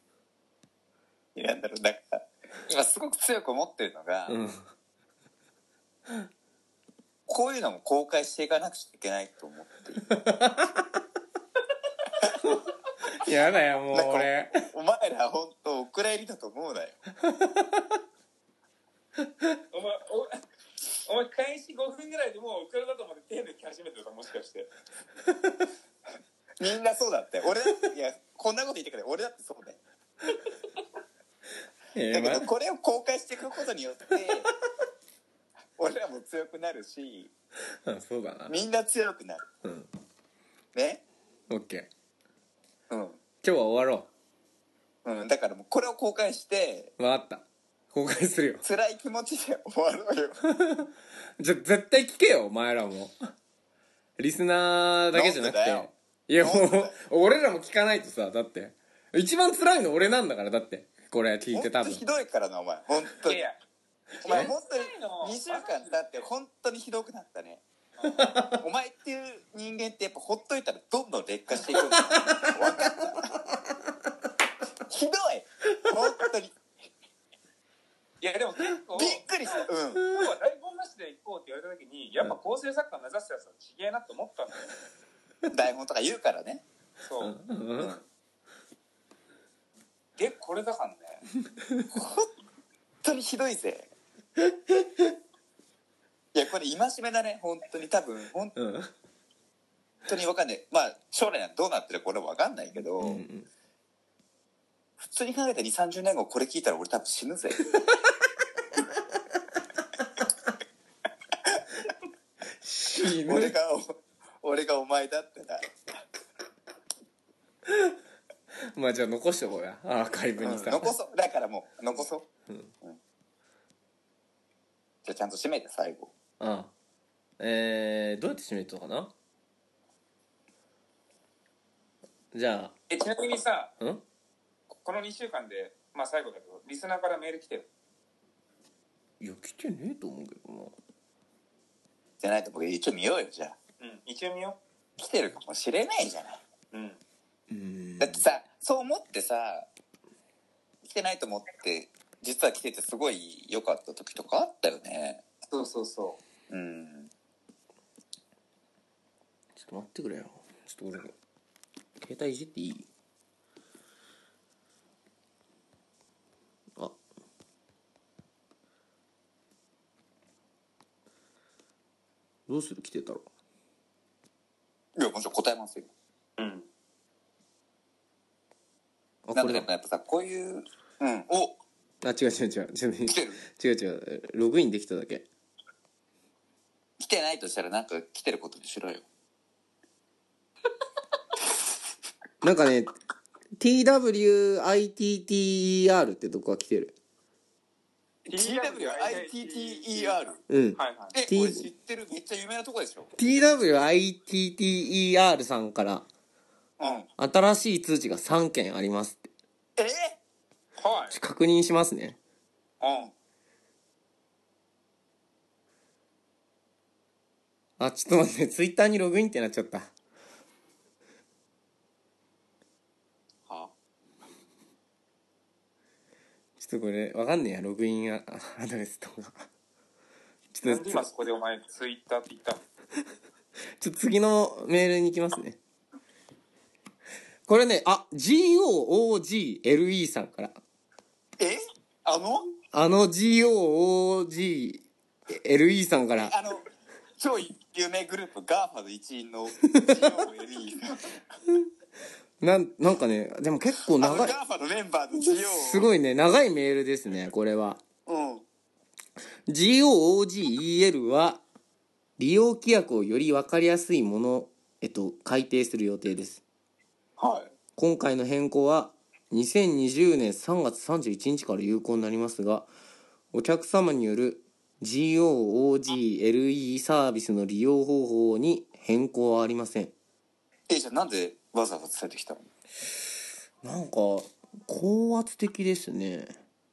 いやなんだろうなんか今すごく強く思ってるのが、うんこういうのも公開していかなくちゃいけないと思って いて やだよもう俺お前ら本当お蔵入りだと思うなよお前お前お前開始5分ぐらいでもう送られたと思って手抜き始めてるからもしかしてみんなそうだって俺だっていやこんなこと言ってくれ俺だってそうだよえだーまけどこれを公開していくことによって 俺らも強くなるしうんそうだなみんな強くなるうんねオッケーうん、今日は終わろうん、だからもうこれを公開してうわかった公開するよ 辛い気持ちで終わろうよじゃ絶対聞けよお前らもリスナーだけじゃなくなんでだてよいやもなんでだうよ俺らも聞かないとさだって一番辛いの俺なんだからだってこれ聞いて多本当分ひどいからなお前本当いにやいやお前本当にえ2週間経って本当にひどくなった ねお前っていう人間ってやっぱほっといたらどんどん劣化していくんだよ分かったひどい本当にいやでも結構びっくりしたうん今日は台本なしで行こうって言われた時にやっぱ構成作家目指すやつはちげえなと思ったんだよ台本とか言うからねそう、うんでこれだからね本当にひどいぜいやこれ戒めだね本当に多分本うん当に分かんないまあ将来はどうなってるか俺も分かんないけど、うんうん普通に考えたら2 3 0年後これ聞いたら俺多分死ぬぜ死ぬ俺が俺がお前だってなまあじゃあ残しておこうやアーカイブにさ、残そうだからもう残そう、うんうんじゃあちゃんと締めて最後ああえー、どうやって締めたのかなじゃえちなみにさあんこの2週間でまあ最後だけどリスナーからメール来てるいや来てねえと思うけどなじゃないと僕一応見ようよじゃあうん一応見よ来てるかもしれないじゃないうううんんだってさそう思ってさ来てないと思って実は来ててすごい良かった時とかあったよねそうそうそうんちょっと待ってくれよちょっと俺も携帯いじっていいあどうする来てたろいやもちろん答えますよううんあなこんれだだけどやっぱさこういううんおあ違う違う違うちなみに来てる違う違うログインできただけ来てないとしたらなんか来てることにしろよなんかね TWITTER ってとこが来てる TWITTER うん、はいはいえ T- 俺知ってるめっちゃ有名なとこでしょ TWITTER さんからうん新しい通知が3件ありますってえはいちょ確認しますねうんあちょっと待ってツイッターにログインってなっちゃったはちょっとこれわかんねえやログインアアドレスとかちょっなんとでつ今そこでお前ツイッターって言ったのちょっと次のメールに行きますねこれねあ GOOGLE さんからえあのあの GOOGLE さんからあの超有名グループガーファの一員の GOLE なんなんかねでも結構あの長ガいーファのメンバーの GO すごいね長いメールですねこれはうん。 GOOGEL は利用規約をより分かりやすいものへと改定する予定ですはい。今回の変更は2020年3月31日から有効になりますがお客様による GOOGLE サービスの利用方法に変更はありませんえ、じゃあなんでわざわざ伝えてきたのなんか高圧的ですね